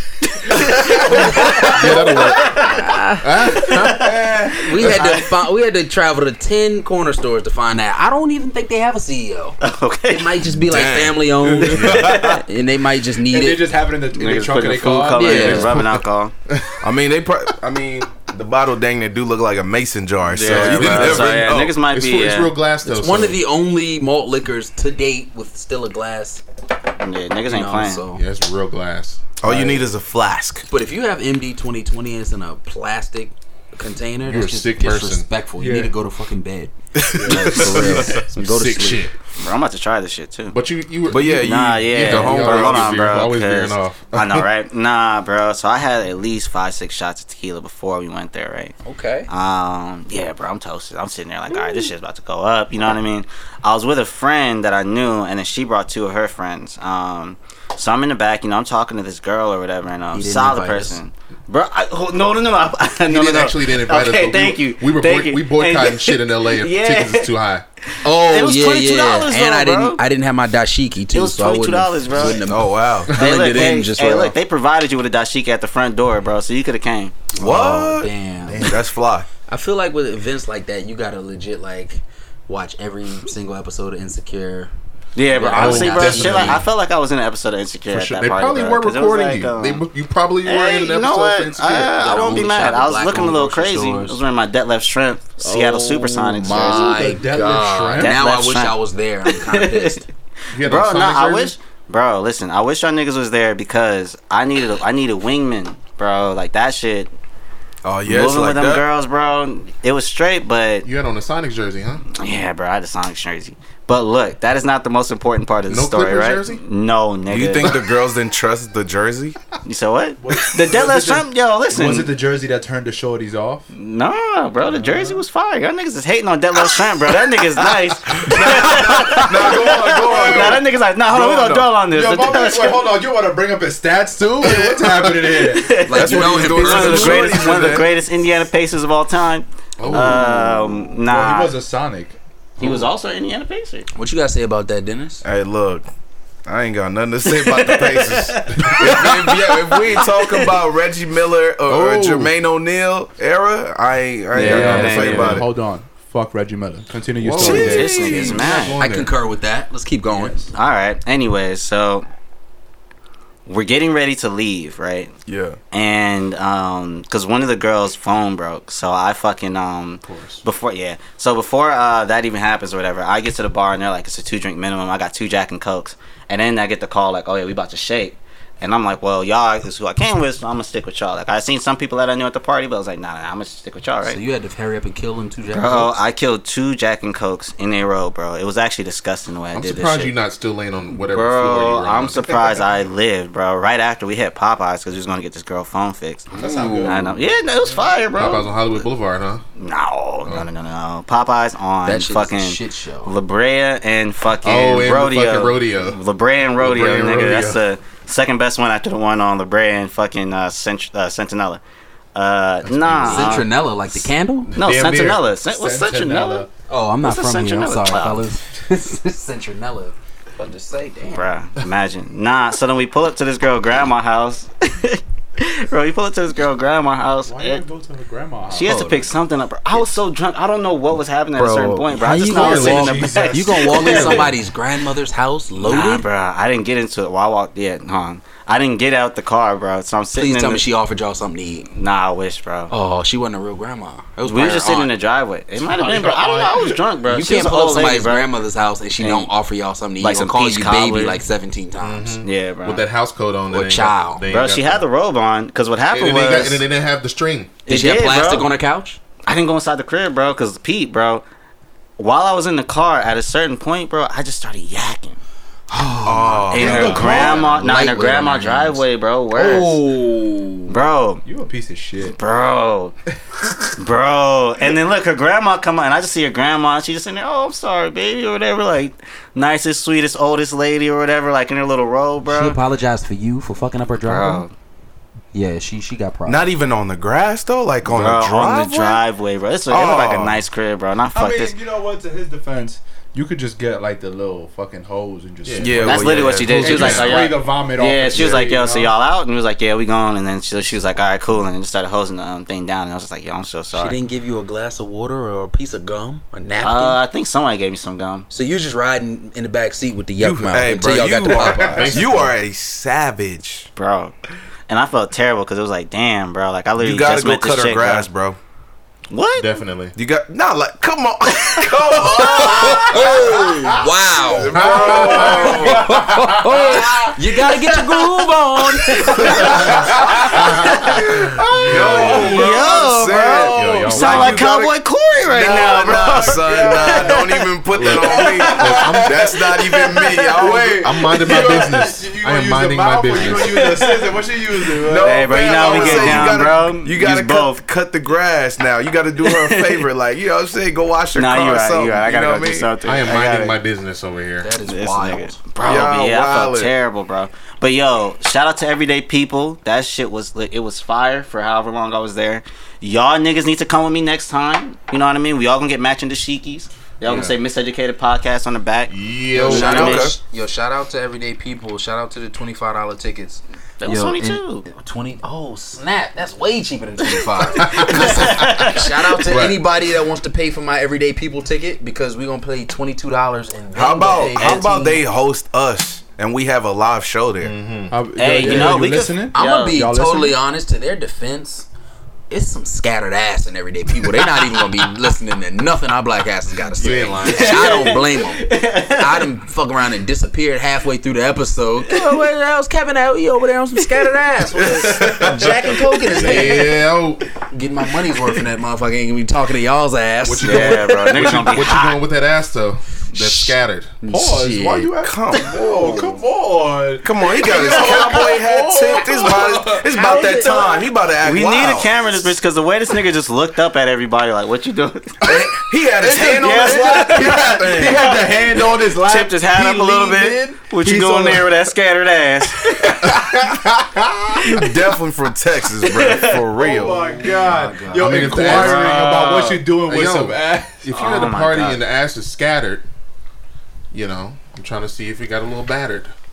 that'll work. We had to find, we had to travel to ten corner stores to find that. I don't even think they have a CEO. Okay. It might just be like family owned, and they might just need And they it. just have it in the, in the Niggas trunk of their car. color Yeah. rubbing alcohol. I mean, they. Pro- I mean, the bottle dang near do look like a mason jar. So Yeah, you bro. never So, yeah, know. niggas might It's, be. full- it's yeah. real glass though. It's one so- of the only malt liquors to date with still a glass. Yeah, niggas ain't playing. so. Yeah, it's real glass. All you need is a flask. But if you have MD 2020 and it's in a plastic container, You're that's a just sick person. disrespectful. You Yeah. need to go to fucking bed. Like, for real. Go to sick sleep. shit. Bro, I'm about to try this shit too. But you, you were. But yeah, you, Nah, yeah. the home you Bro, always hold on, veering- bro. always 'cause- veering off. I know, right? Nah, bro. So I had at least five, six shots of tequila before we went there, right? Okay. Um, yeah, bro, I'm toasted. I'm sitting there like, all right, this shit's about to go up. You know what I mean? I was with a friend that I knew, and then she brought two of her friends. Um, so I'm in the back, you know, I'm talking to this girl or whatever, and um, He didn't solid invite us. person. Bro, I, oh, no, no, no, no, I, He no, no, didn't no. actually didn't invite okay, us. but thank we, you. We were thank boy, you. we boycotting shit in L.A. if Yeah. tickets is too high. Oh It was yeah, $22 yeah. though, and I bro. didn't, I didn't have my dashiki too. It was so I wouldn't have- $22, bro. have- Oh wow. Hey, Blended look, in hey, just hey, look, they provided you with a dashiki at the front door, bro, so you could have came. What? Oh, damn. Damn, that's fly. I feel like with events like that, you gotta legit like watch every single episode of Insecure. Yeah, bro. Yeah, honestly, oh, bro, shit, like. I felt like I was in an episode of Insecure For at sure. that They probably bro, were 'cause it recording like, you. um, They, you probably were in an you episode know what? of Insecure. I, I Gotta won't be mad. I was looking a little crazy. stores. I was wearing my Detlef Schrempf Seattle Supersonics jersey. my The Deadlift God. Shrimp? Now I wish Shrimp. I was there. I'm kind of pissed. You Bro, on no, Sonic I wish. Bro, listen, I wish y'all niggas was there because I needed a, I need a wingman, bro. Like that shit. Oh yeah, it's moving like with them that. girls, bro. It was straight, but You had on a Sonic jersey, huh? yeah, bro. I had a Sonic jersey. But look, that is not the most important part of the No story, Clippers right? jersey? No, nigga. You think the girls didn't trust the jersey? You said what? the Deadlift Shrimp, yo, listen. Was it the jersey that turned the shorties off? Nah, bro, the jersey was fire. Y'all niggas is hating on Deadlift Shrimp, bro. That nigga's nice. nah, go on, go on. nah, that nigga's like, nah, hold on, we Go on, gonna dwell on this. Yo, The my wait, Shrimp- hold on. You want to bring up his stats too? Wait, what's happening here? Like That's you what know, he was doing it's One of the Shorties greatest, one of the greatest Indiana Pacers of all time. Um, Well, nah, he was a Sonic. He was also an Indiana Pacer. What you gotta say about that, Denis? Hey, look. I ain't got nothing to say about the Pacers. if, if, yeah, if we ain't talking about Reggie Miller or, or Oh. Jermaine O'Neal era, I ain't, I ain't Yeah, got nothing to say yeah. about it. Hold on. Fuck Reggie Miller. Continue your Whoa. story. Jeez. Dave. This nigga's mad. I concur with that. Let's keep going. All right. Anyways, so we're getting ready to leave, right? Yeah. and um because one of the girls phone broke so i fucking um before yeah. So before uh that even happens or whatever i get to the bar and they're like it's a two drink minimum. I got two jack and cokes. And then i get the call like oh yeah we about to shake and I'm like, well, y'all is who I came with, so I'm gonna stick with y'all. Like I seen some people that I knew at the party, but I was like, nah, nah, I'm gonna stick with y'all, right? So you had to hurry up and kill them two Jack Bro, Cokes? I killed two Jack and Cokes in a row, bro. It was actually disgusting the way I I'm did this I'm surprised you're not still laying on whatever floor you Bro, were I'm on. surprised I lived, bro. Right after we hit Popeyes because we was gonna get this girl phone fixed. That's not good. I know. Yeah, no, it was fire, bro. Popeyes on Hollywood Boulevard, huh? No, no, no, no, no. Popeyes on that shit fucking is a shit show. La Brea and fucking Oh, and the rodeo. fucking rodeo. La Brea and rodeo, La Brea and nigga. rodeo. That's the second best one after the one on the Brea and fucking uh, Cent- uh, Centinela. Uh, nah. uh, like the candle? no, Damn. Centinela. Cent- what's Centinela? Oh, I'm not What's from here. I'm sorry, Wow. fellas. Citronella. About to say, damn. Bruh, imagine. Nah, so then we pull up to this girl grandma house. Bro, we pull up to this girl grandma house. Why you eh? go to her grandma? She has to pick something up. Bro. I was so drunk. I don't know what was happening at a certain point, bro. how I just you know gonna was in walk? the back. You gonna walk in somebody's grandmother's house loaded? Nah, bro. I didn't get into it. While I walked, yeah, huh? I didn't get out the car, bro. So I'm sitting. Please in tell the, me she offered y'all something to eat. Nah, I wish, bro. Oh, she wasn't a real grandma. It was we were just her sitting in the driveway. It might have been, bro. I don't know. I was drunk, bro. You She can't pull up old lady, somebody's bro. grandmother's house and she And- don't offer y'all something to eat. Like Like some call you cobbler. baby like 17 mm-hmm. times. Yeah, bro. With that house coat on. they Or child. got- bro, she had the robe on because what happened then, they got, was and then they didn't have the string. Did It she have did, plastic on her couch? I didn't go inside the crib, bro, because Pete, bro. While I was in the car, at a certain point, bro, I just started yakking. Oh, in in her the car? grandma, not in her grandma on her hands. driveway, bro. Worse, Oh. bro. You a piece of shit. Bro, bro, and then look, her grandma come on, and I just see her grandma. and She just in there. Oh, I'm sorry, baby, or whatever. Like nicest, sweetest, oldest lady, or whatever. Like in her little robe, bro. She apologized for you for fucking up her driveway. Bro, Yeah, she she got problems. not even on the grass though, like on bro, the driveway. on the driveway, bro. It's a, it looked like a Oh. nice crib, bro. Not I I mean, this. you know what? To his defense, you could just get like the little fucking hose and just Yeah. Yeah, That's well, literally yeah, what she did. She was like, just oh, spray yeah. the vomit off. Yeah, the she was shit, like, you yo, so y'all out? And he was like, yeah, we gone. And then she, she was like, all right, cool. And then just started hosing the um, thing down. And I was just like, yo, I'm so sorry. She didn't give you a glass of water or a piece of gum, a napkin. Uh, I think somebody gave me some gum. so you just riding in the back seat with the You, yuck mouth hey, until bro, y'all got you the are, Popeyes. you are a savage. bro. And I felt terrible because it was like, damn, bro. Like I literally You gotta just go cut her chick, grass, bro. bro. What? Definitely. You got nah, like come on, come on, wow. bro. You gotta get your groove on. Yo, bro, Yo, I'm saying, Yo, You sound Like, like you gotta- Cowboy Cori right nah, now, bro. nah, son, nah, don't even put that on me. That's not even me. I Wait. I'm minding my business. You I am minding my mouth or You gonna use the scissors? What you using? man? No, Hey, bro, you know how we get say down, you gotta, bro. You gotta Use cut, both. cut the grass now. You gotta do her a favor, like you know what I'm saying. Go wash your Nah, car. you or right. something, You right. I you gotta know go what do mean? something. I am gotta- minding my business over here. That is This wild. nigga. Bro, Yeah, but yeah, I felt wildin'. terrible, bro. But yo, shout out to everyday people. That shit was lit. It was fire for however long I was there. Y'all niggas need to come with me next time. You know what I mean? We all gonna get matching dashikis. Y'all gonna say Miseducated Podcast on the back. Yo, Shout Okay. out, yo! Shout out to everyday people. Shout out to the twenty five dollar tickets. That was Yo, 22. and- Twenty. Oh snap! That's way cheaper than twenty five. shout out to Right. anybody that wants to pay for my everyday people ticket because we're gonna pay twenty two dollars and How about how about they host us and we have a live show there? Uh, Hey, yo, you yo, know, you we could- listening? I'm gonna be y'all totally listening? honest. To their defense, it's some scattered ass in everyday people. They're not even gonna be listening to nothing our black asses got to say. ain't lying. I don't blame them. I done fuck around and disappeared halfway through the episode. Yo, where the hell's Kevin at? He over there on some scattered ass. with Jack and Coke in his hand. Yeah. oh, Getting my money's worth from that motherfucker. Ain't gonna be talking to y'all's ass. What you Yeah, bro. Niggas gonna What you doing with that ass though? That's scattered. Pause. Shit. Why you at? Come Oh, on. come on. Come on, he got his cowboy hat tipped. It's about, it's about that time. He about to act We wild. need a camera in this bitch because the way this nigga just looked up at everybody like, what you doing? He had his hand on his lap. He had, he had the hand on his lap. Tipped his hat He up a little bit. in. What you He's doing there with that scattered ass? You definitely from Texas, bro. For oh real. Oh my god. Yo, I mean, if inquiring about what you're doing with yo. some ass. If you're Oh at a party God. and the ass is scattered, you know, I'm trying to see if it got a little battered.